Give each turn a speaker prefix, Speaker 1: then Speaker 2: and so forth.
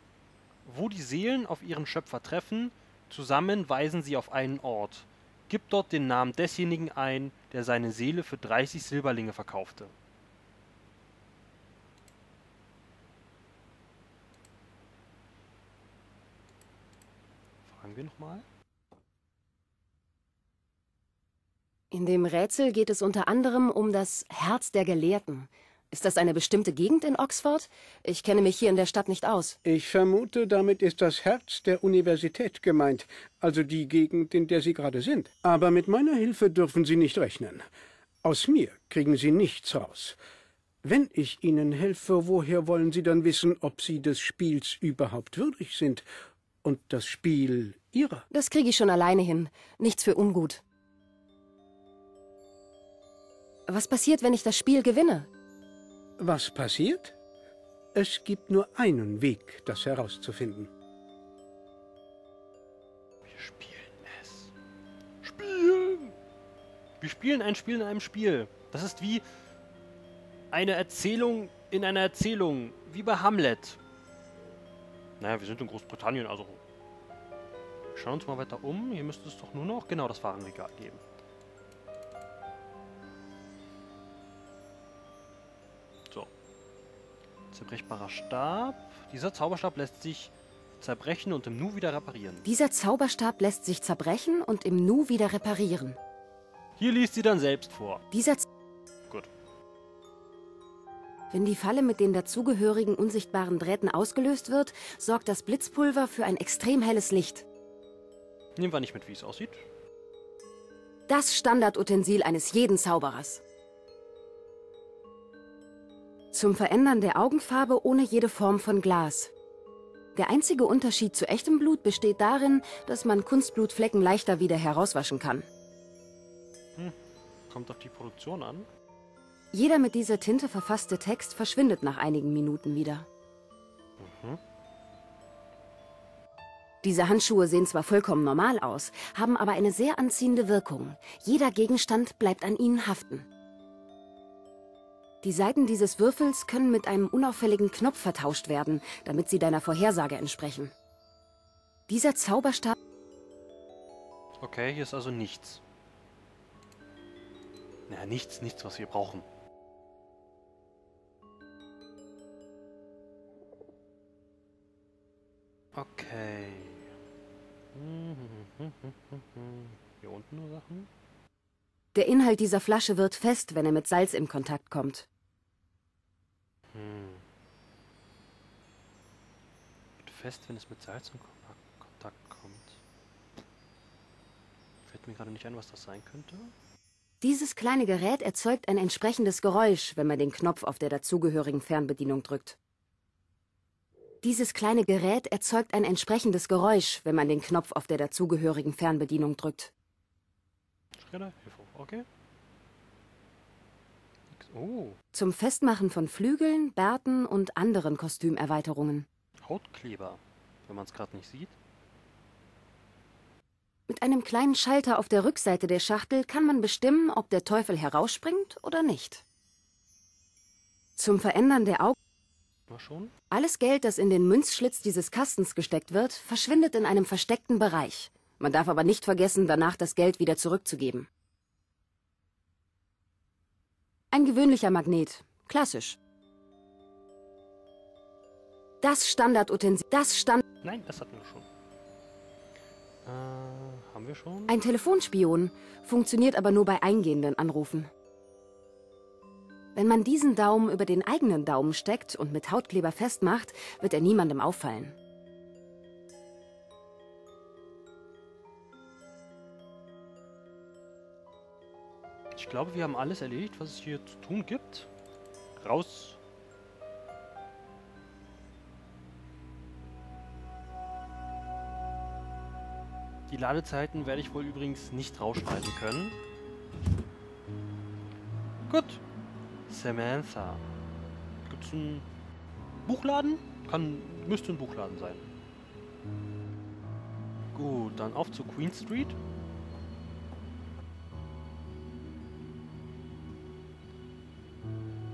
Speaker 1: Wo die Seelen auf ihren Schöpfer treffen, zusammen weisen sie auf einen Ort. Gib dort den Namen desjenigen ein, der seine Seele für 30 Silberlinge verkaufte. Fragen wir nochmal.
Speaker 2: In dem Rätsel geht es unter anderem um das Herz der Gelehrten. Ist das eine bestimmte Gegend in Oxford? Ich kenne mich hier in der Stadt nicht aus.
Speaker 3: Ich vermute, damit ist das Herz der Universität gemeint, also die Gegend, in der Sie gerade sind. Aber mit meiner Hilfe dürfen Sie nicht rechnen. Aus mir kriegen Sie nichts raus. Wenn ich Ihnen helfe, woher wollen Sie dann wissen, ob Sie des Spiels überhaupt würdig sind und das Spiel Ihrer?
Speaker 2: Das kriege ich schon alleine hin. Nichts für ungut. Was passiert, wenn ich das Spiel gewinne?
Speaker 3: Was passiert? Es gibt nur einen Weg, das herauszufinden.
Speaker 1: Wir spielen es. Spielen! Wir spielen ein Spiel in einem Spiel. Das ist wie eine Erzählung in einer Erzählung. Wie bei Hamlet. Naja, wir sind in Großbritannien, also. Schauen wir uns mal weiter um. Hier müsste es doch nur noch genau das Warenregal geben. Zerbrechbarer Stab. Dieser Zauberstab lässt sich zerbrechen und im Nu wieder reparieren.
Speaker 2: Dieser Zauberstab lässt sich zerbrechen und im Nu wieder reparieren.
Speaker 1: Hier liest sie dann selbst vor.
Speaker 2: Dieser Z
Speaker 1: Gut.
Speaker 2: Wenn die Falle mit den dazugehörigen unsichtbaren Drähten ausgelöst wird, sorgt das Blitzpulver für ein extrem helles Licht.
Speaker 1: Nehmen wir nicht mit, wie es aussieht.
Speaker 2: Das Standardutensil eines jeden Zauberers. Zum Verändern der Augenfarbe ohne jede Form von Glas. Der einzige Unterschied zu echtem Blut besteht darin, dass man Kunstblutflecken leichter wieder herauswaschen kann.
Speaker 1: Kommt auf die Produktion an.
Speaker 2: Jeder mit dieser Tinte verfasste Text verschwindet nach einigen Minuten wieder. Diese Handschuhe sehen zwar vollkommen normal aus, haben aber eine sehr anziehende Wirkung. Jeder Gegenstand bleibt an ihnen haften. Die Seiten dieses Würfels können mit einem unauffälligen Knopf vertauscht werden, damit sie deiner Vorhersage entsprechen. Dieser Zauberstab
Speaker 1: Okay, hier ist also nichts. Naja, nichts, nichts, was wir brauchen. Okay. Hier unten nur Sachen.
Speaker 2: Der Inhalt dieser Flasche wird fest, wenn er mit Salz in Kontakt kommt.
Speaker 1: Hm. Wird fest, wenn es mit Salz in Kon- Kontakt kommt. Fällt mir gerade nicht ein, was das sein könnte.
Speaker 2: Dieses kleine Gerät erzeugt ein entsprechendes Geräusch, wenn man den Knopf auf der dazugehörigen Fernbedienung drückt. Dieses kleine Gerät erzeugt ein entsprechendes Geräusch, wenn man den Knopf auf der dazugehörigen Fernbedienung drückt.
Speaker 1: Schredder, Hilfe. Okay. Oh,
Speaker 2: Zum Festmachen von Flügeln, Bärten und anderen Kostümerweiterungen.
Speaker 1: Hautkleber. Wenn man es gerade nicht sieht.
Speaker 2: Mit einem kleinen Schalter auf der Rückseite der Schachtel kann man bestimmen, ob der Teufel herausspringt oder nicht. Zum Verändern der Augen. Alles Geld, das in den Münzschlitz dieses Kastens gesteckt wird, verschwindet in einem versteckten Bereich. Man darf aber nicht vergessen, danach das Geld wieder zurückzugeben. Ein gewöhnlicher Magnet. Klassisch. Das Standardutensil. Das Stand.
Speaker 1: Nein, das hatten wir schon. Äh, haben wir schon?
Speaker 2: Ein Telefonspion. Funktioniert aber nur bei eingehenden Anrufen. Wenn man diesen Daumen über den eigenen Daumen steckt und mit Hautkleber festmacht, wird er niemandem auffallen.
Speaker 1: Ich glaube, wir haben alles erledigt, was es hier zu tun gibt. Raus. Die Ladezeiten werde ich wohl übrigens nicht rausschneiden können. Gut. Samantha. Gibt es einen Buchladen? Kann, müsste ein Buchladen sein. Gut, dann auf zu Queen Street.